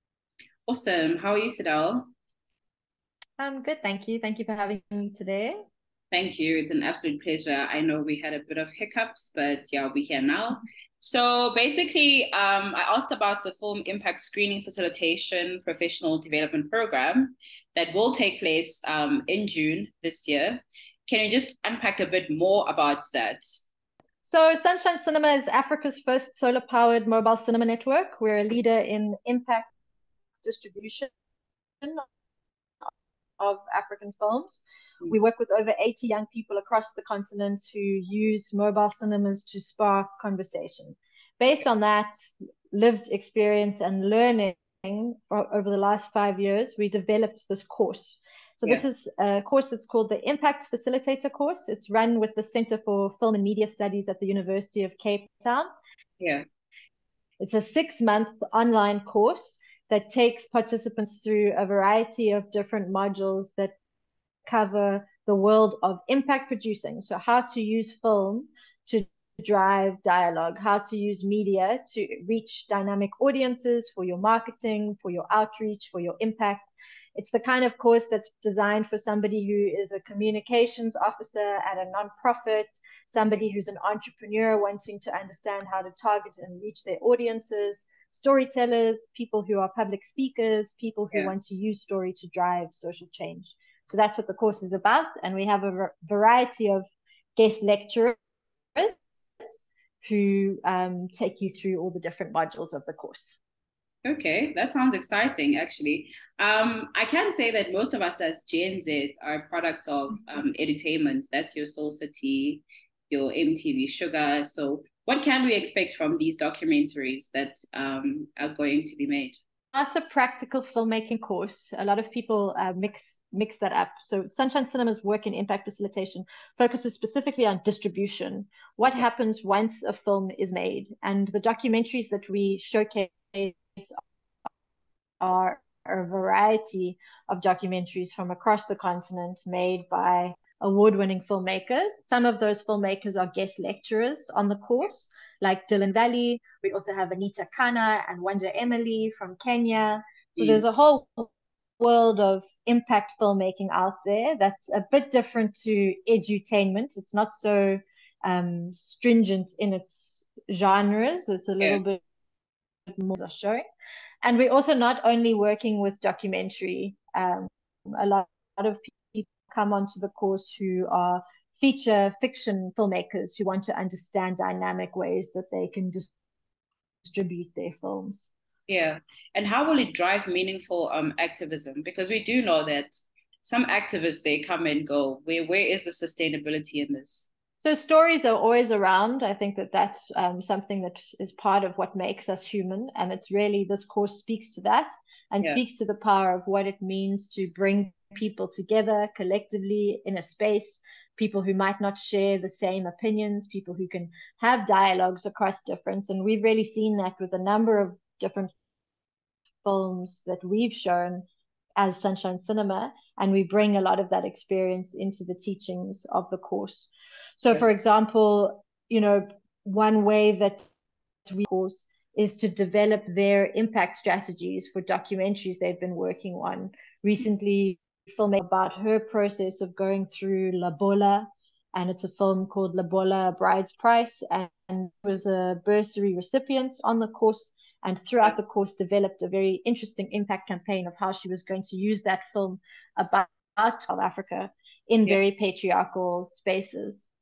Awesome. How are you, Sydelle? I'm good, thank you. Thank you for having me today. Thank you. It's an absolute pleasure. I know we had a bit of hiccups, but yeah, we're here now. So basically, um, I asked about the Film Impact Screening Facilitation Professional Development Program that will take place um, in June this year. Can you just unpack a bit more about that? So, Sunshine Cinema is Africa's first solar powered mobile cinema network. We're a leader in impact distribution of African films. Mm. We work with over 80 young people across the continent who use mobile cinemas to spark conversation. Based on that lived experience and learning over the last five years, we developed this course so yeah. this is a course that's called the Impact Facilitator course. It's run with the Center for Film and Media Studies at the University of Cape Town. Yeah. It's a six month online course that takes participants through a variety of different modules that cover the world of impact producing. So, how to use film to drive dialogue, how to use media to reach dynamic audiences for your marketing, for your outreach, for your impact, it's the kind of course that's designed for somebody who is a communications officer at a nonprofit, somebody who's an entrepreneur wanting to understand how to target and reach their audiences, storytellers, people who are public speakers, people who yeah. want to use story to drive social change. So that's what the course is about. And we have a variety of guest lecturers who um, take you through all the different modules of the course. Okay, that sounds exciting actually. Um, I can say that most of us as Gen Z are a product of mm-hmm. um, edutainment. That's your Soul City, your MTV Shuga. So, what can we expect from these documentaries that um, are going to be made? That's a practical filmmaking course. A lot of people uh, mix mix that up. So Sunshine Cinema's work in impact facilitation focuses specifically on distribution. What happens once a film is made, and the documentaries that we showcase are a variety of documentaries from across the continent made by award-winning filmmakers. Some of those filmmakers are guest lecturers on the course, like Dylan Valley. We also have Anita Kana and Wanda Emily from Kenya. So mm. there's a whole world of impact filmmaking out there that's a bit different to edutainment. It's not so um, stringent in its genres. It's a little yeah. bit more showing. And we're also not only working with documentary. Um, a lot, a lot of people come onto the course who are feature fiction filmmakers who want to understand dynamic ways that they can dis- distribute their films. Yeah, and how will it drive meaningful um, activism? Because we do know that some activists they come and go. Where where is the sustainability in this? So stories are always around. I think that that's um, something that is part of what makes us human, and it's really this course speaks to that and yeah. speaks to the power of what it means to bring people together collectively in a space. People who might not share the same opinions, people who can have dialogues across difference, and we've really seen that with a number of different films that we've shown as Sunshine Cinema, and we bring a lot of that experience into the teachings of the course. So, yeah. for example, you know, one way that we course is to develop their impact strategies for documentaries they've been working on. Recently, filming about her process of going through Lobola, and it's a film called Lobola Bride's Price, and was a bursary recipient on the course and throughout the course developed a very interesting impact campaign of how she was going to use that film about South Africa in yeah. very patriarchal spaces.